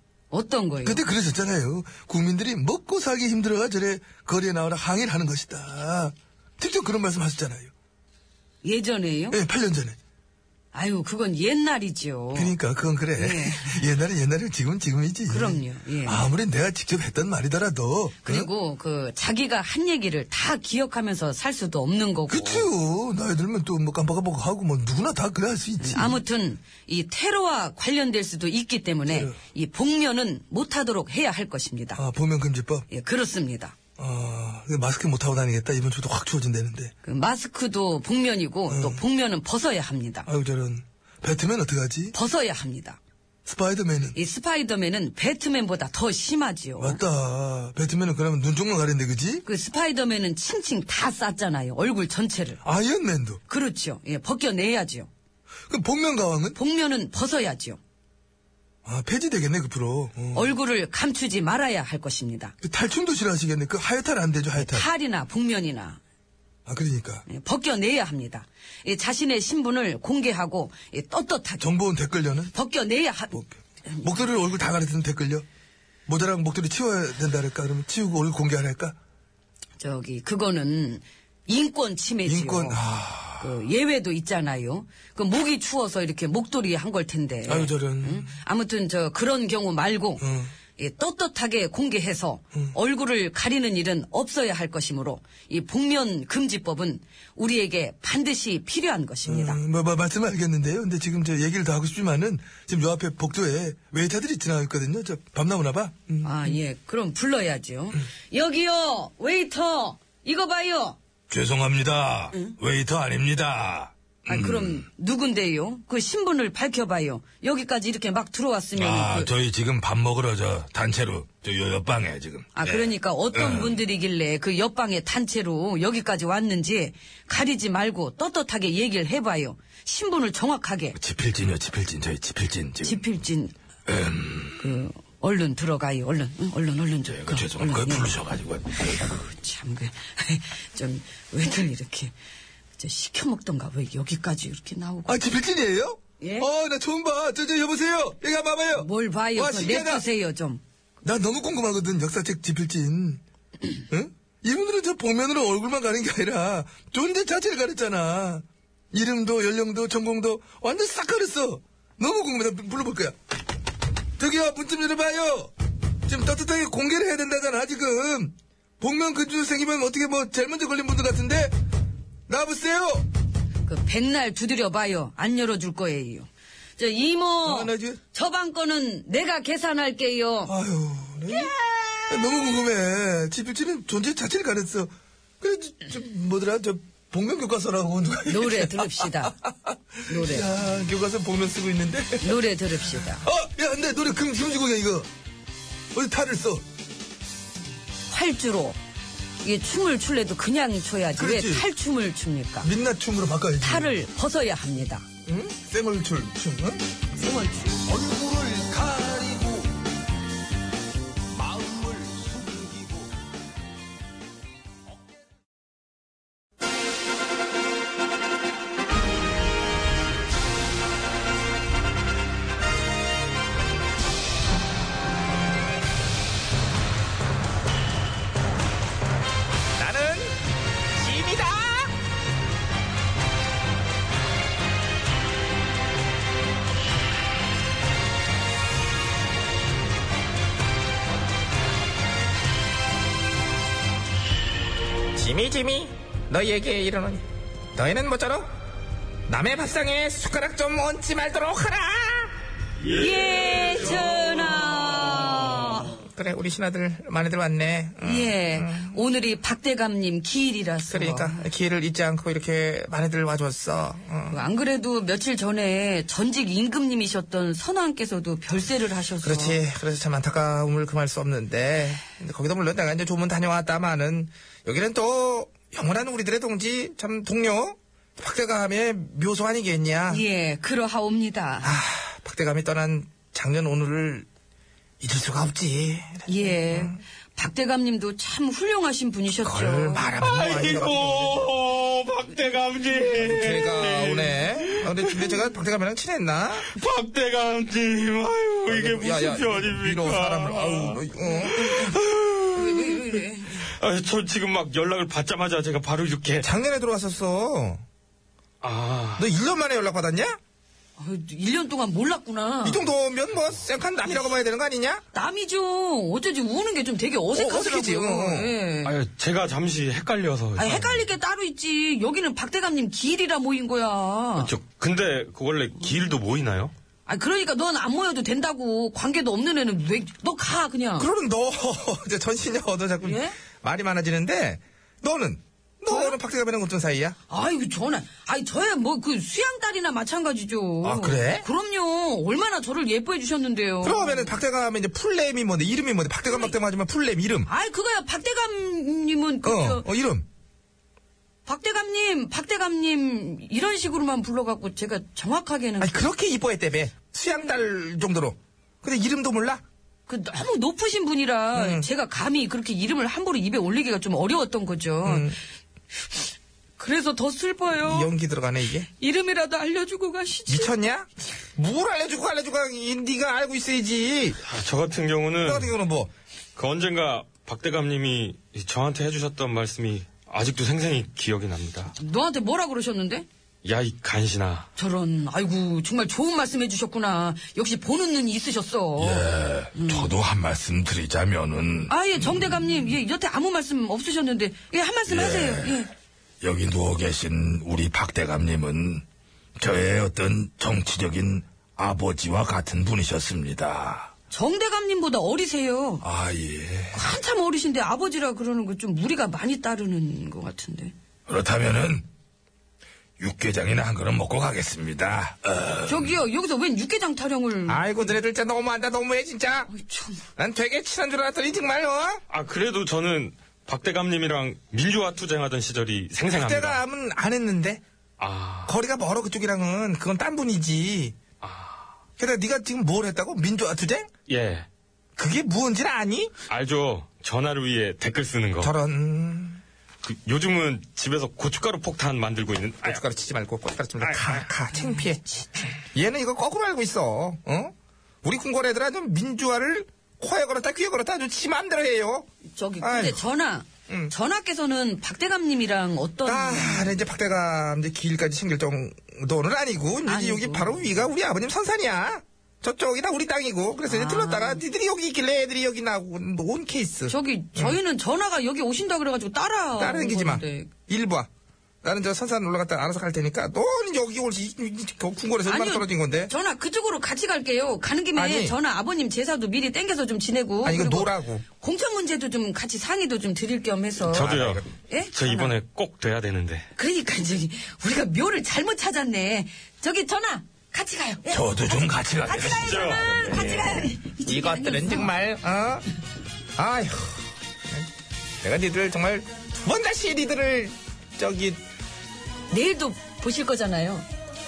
어떤 거예요? 그때 그러셨잖아요. 국민들이 먹고 살기 힘들어가 저래 거리에 나와라 항의를 하는 것이다. 직접 그런 말씀 하셨잖아요. 예전에요? 예, 8년 전에. 아유, 그건 옛날이죠. 그러니까 그건 그래. 어. 예. 옛날은 옛날이고 지금은 지금이지. 그럼요, 예. 아무리 내가 직접 했던 말이더라도. 어? 그리고 그 자기가 한 얘기를 다 기억하면서 살 수도 없는 거고. 그치요. 나이 들면 또 뭐 깜빡깜빡하고 뭐 누구나 다 그래 할 수 있지. 음. 아무튼 이 테러와 관련될 수도 있기 때문에 테러. 이 복면은 못하도록 해야 할 것입니다. 아, 보면 금지법. 예, 그렇습니다. 아, 근데 마스크 못 하고 다니겠다. 이번 주도 확 추워진다는데. 그 마스크도 예. 복면이고 또 복면은 벗어야 합니다. 아. 아유, 저런. 배트맨 어떡하지? 벗어야 합니다. 스파이더맨은. 이 스파이더맨은 배트맨보다 더 심하지요. 맞다. 배트맨은 그러면 눈 쪽만 가린데, 그지? 그 스파이더맨은 칭칭 다 쌌잖아요. 얼굴 전체를. 아이언맨도. 그렇죠. 예, 벗겨내야지요. 그 복면가왕은? 복면은 벗어야지요. 아, 폐지되겠네, 그 프로. 어. 얼굴을 감추지 말아야 할 것입니다. 그 탈춤도 싫어하시겠네. 그 하여탈 안 되죠, 하여탈. 탈이나 복면이나 아, 그러니까. 예, 벗겨내야 합니다. 이 자신의 신분을 공개하고 예, 떳떳하게 정보원 댓글려는? 벗겨내야 하... 목, 목도리를 얼굴 다 가리는 댓글려? 모자랑 목도리 치워야 된다랄까? 그러면 치우고 얼굴 공개하랄까? 저기 그거는 인권 침해지요. 인권, 아. 그 예외도 있잖아요. 그 목이 추워서 이렇게 목도리 한 걸 텐데. 아유, 저런. 응? 아무튼 저 그런 경우 말고 응. 예, 떳떳하게 공개해서 얼굴을 가리는 일은 없어야 할 것이므로 이 복면 금지법은 우리에게 반드시 필요한 것입니다. 음, 뭐, 뭐, 말씀 알겠는데요. 근데 지금 저 얘기를 더 하고 싶지만은, 지금 요 앞에 복도에 웨이터들이 지나가 있거든요. 저, 밤나오나 봐. 음. 아, 예. 그럼 불러야죠. 여기요, 웨이터, 이거 봐요. 죄송합니다. 웨이터 아닙니다. 아, 그럼 누군데요? 그 신분을 밝혀봐요. 여기까지 이렇게 막 들어왔으면. 그- 아, 저희 지금 밥 먹으러 저, 단체로, 저, 요 옆방에 지금. 아, 그러니까 어떤 네. 분들이길래 그 옆방의 단체로 여기까지 왔는지 가리지 말고 떳떳하게 얘기를 해봐요. 신분을 정확하게. 예. 지필진이요, 지필진. 저희 지필진 지금. 음, 지필진. 그, 얼른 들어가요. 얼른, 응? 얼른, 얼른 네, 좀. 그, 얼른, 예. 부르셔가지고. 아이고, 참, 그, 좀, 왜들 이렇게, 저 시켜먹던가, 왜 여기까지 이렇게 나오고. 아, 지필진이에요? 예? 어, 나 처음 봐. 저, 저, 여보세요. 여기 한번 봐봐요. 뭘 봐요. 와, 그 신기하다. 내주세요, 좀. 나 너무 궁금하거든, 역사책 지필진. 응? 이분들은 저 보면으로 얼굴만 가는 게 아니라 존재 자체를 가렸잖아. 이름도, 연령도, 전공도 완전 싹 가렸어. 너무 궁금해. 나 불러볼 거야. 저기요, 문 좀 열어봐요. 지금 따뜻하게 공개를 해야 된다잖아, 지금. 복면 근주생이면 어떻게 뭐 제일 먼저 걸린 분들 같은데? 나와보세요! 그, 백날 두드려봐요. 안 열어줄 거예요. 저, 이모. 아, 나 이제- 저방 거는 내가 계산할게요. 아유, 네. 너무 궁금해. 지필진은 존재 자체를 가렸어. 그래, 저, 저, 뭐더라, 저, 복면 교과서라고 누가 노래 얘기해. 들읍시다. 노래. 야, 교과서 복면 쓰고 있는데. 노래 들읍시다. 어, 야, 근데 노래 금, 금지곡이야, 이거. 어디 탈을 써. 활주로. 이게 춤을 출래도 그냥 춰야지. 왜 그렇지. 탈춤을 춥니까? 민낯 춤으로 바꿔야지. 탈을 벗어야 합니다. 응? 쌩얼출 춤, 응? 생활춤. 얼굴을 가리고 마음을 숨기고 나는 짐이다. 지미 지미 너희에게 이르노니 너희는 모쪼록 남의 밥상에 숟가락 좀 얹지 말도록 하라 예, 전하. 그래 우리 신하들 많이들 왔네 응. 예, 오늘이 박대감님 기일이라서. 그러니까 기회를 잊지 않고 이렇게 많이들 와줬어 응. 그안 그래도 며칠 전에 전직 임금님이셨던 선왕께서도 별세를 하셔서. 그렇지 어. 그래서 참 안타까움을 금할 수 없는데 근데 거기도 물론 내가 이제 조문 다녀왔다마는 여기는 또 영원한 우리들의 동지 참 동료 박대감의 묘소 아니겠냐 예, 그러하옵니다. 아 박대감이 떠난 작년 오늘을 잊을 수가 없지 예. 박대감님도 참 훌륭하신 분이셨죠. 그걸 말하면 뭐 아니라고. 아이고 박대감님, 걔가 오네. 아, 근데, 근데 제가 박대감이랑 친했나? 박대감님, 아유 이게 야, 야, 무슨 위로 편입니까? 사람을, 아우, 너, 어. 왜, 왜, 왜 이래. 아, 저 지금 막 연락을 받자마자 제가 바로 이렇게. 작년에 들어왔었어. 아, 너 1년 만에 연락받았냐? 아유, 1년 동안 몰랐구나. 이 정도면 뭐, 쌩칸 남이라고 봐야 되는 거 아니냐? 남이죠. 어쩐지 우는 게 좀 되게 어색하더라고요. 어색하지, 어, 어. 예. 아유 제가 잠시 헷갈려서. 아, 헷갈릴 게 따로 있지. 여기는 박대감님 기일이라 모인 거야. 그렇죠. 저 근데 그 원래 길도 모이나요? 아, 그러니까 넌 안 모여도 된다고. 관계도 없는 애는 왜, 너 가, 그냥. 그러면 너, 이제 전신이야, 너 자꾸 예? 말이 많아지는데, 너는 너는 박대감이랑 어떤 사이야? 아이고 저는 아이 저야 뭐 그 수양딸이나 마찬가지죠. 아, 그래? 그럼요. 얼마나 저를 예뻐해 주셨는데요. 그러면은 박대감이 이제 풀네임이 뭔데 이름이 뭔데 박대감 박대감 하지만 풀네임 이름. 아이 그거야 박대감님은 그 저, 어, 어 이름. 박대감님 박대감님 이런 식으로만 불러갖고 제가 정확하게는 아니 그렇게 이뻐했대며 수양달 정도로. 근데 이름도 몰라? 그 너무 높으신 분이라 음. 제가 감히 그렇게 이름을 함부로 입에 올리기가 좀 어려웠던 거죠. 그래서 더 음. 이 슬퍼요. 연기 들어가네 이게. 이름이라도 알려주고 가시지. 미쳤냐? 뭘 알려주고 알려주고 이- 네가 알고 있어야지. 아, 저 같은 경우는 너 같은 경우는 뭐? 그 언젠가 박대감님이 저한테 해주셨던 말씀이 아직도 생생히 기억이 납니다. 너한테 뭐라 그러셨는데? 야 이 간신아. 저런 아이고 정말 좋은 말씀 해주셨구나. 역시 보는 눈이 있으셨어. 예. 네, 저도 한 말씀 드리자면은 아예 정대감님 예, 여태 아무 말씀 없으셨는데 예 한 말씀 하세요. 예. 여기 누워 계신 우리 박대감님은 저의 어떤 정치적인 아버지와 같은 분이셨습니다. 정대감님보다 어리세요. 아 예. 한참 어리신데 아버지라 그러는 거 좀 무리가 많이 따르는 것 같은데. 그렇다면은 육개장이나 한 그릇 먹고 가겠습니다. 어, 저기요 여기서 웬 육개장 타령을? 아이고 너네들 진짜 너무한다 너무해 진짜. 아이, 참. 난 되게 친한 줄 알았더니 정말 어? 아 그래도 저는 박대감님이랑 민주화 투쟁하던 시절이 생생합니다. 박대감은 안 했는데 아 거리가 멀어 그쪽이랑은 그건 딴 분이지. 아. 게다가 네가 지금 뭘 했다고? 민주화 투쟁? 예. 그게 무언지 아니? 알죠. 전화를 위해 댓글 쓰는 거. 저런 그 요즘은 집에서 고춧가루 폭탄 만들고 있는. 아유, 고춧가루 치지 말고 고춧가루 치면 가가 창피해. 얘는 이거 거꾸로 알고 있어. 어? 우리 궁궐 애들아 좀 민주화를 코에 걸었다 귀에 걸었다 아주 지 마음대로 해요. 저기 근데 아이고. 전하 전하께서는 박대감님이랑 어떤 아, 나는 이제 박대감 이제 길까지 챙길 정도는 아니고 이제 아니고. 여기 바로 위가 우리 아버님 선산이야. 저쪽이 다 우리 땅이고 그래서 이제 아. 들렀다가 니들이 여기 있길래 애들이 여기 나고 온 케이스. 저기 저희는 전하가 여기 오신다 그래가지고 따라 다른 기지 마. 일봐. 나는 저 선산 올라갔다 알아서 갈 테니까 너는 여기 올지 궁궐에서 얼마나 떨어진 건데. 전하 그쪽으로 같이 갈게요. 가는 김에 아니. 전하 아버님 제사도 미리 땡겨서 좀 지내고. 아니, 이거 그리고 노라고. 공천 문제도 좀 같이 상의도 좀 드릴 겸 아, 해서. 저도요. 네. 예? 저 전화. 이번에 꼭 돼야 되는데. 그러니까 저기 우리가 묘를 잘못 찾았네. 저기 전하 같이 가요. 예. 저도 좀 같이 가겠습니다. 같이 가요, 전하. 같이 가요. 이것들은 정말 어? 아휴 내가 니들 정말 두 번 다시 니들을 저기 내일도 보실 거잖아요.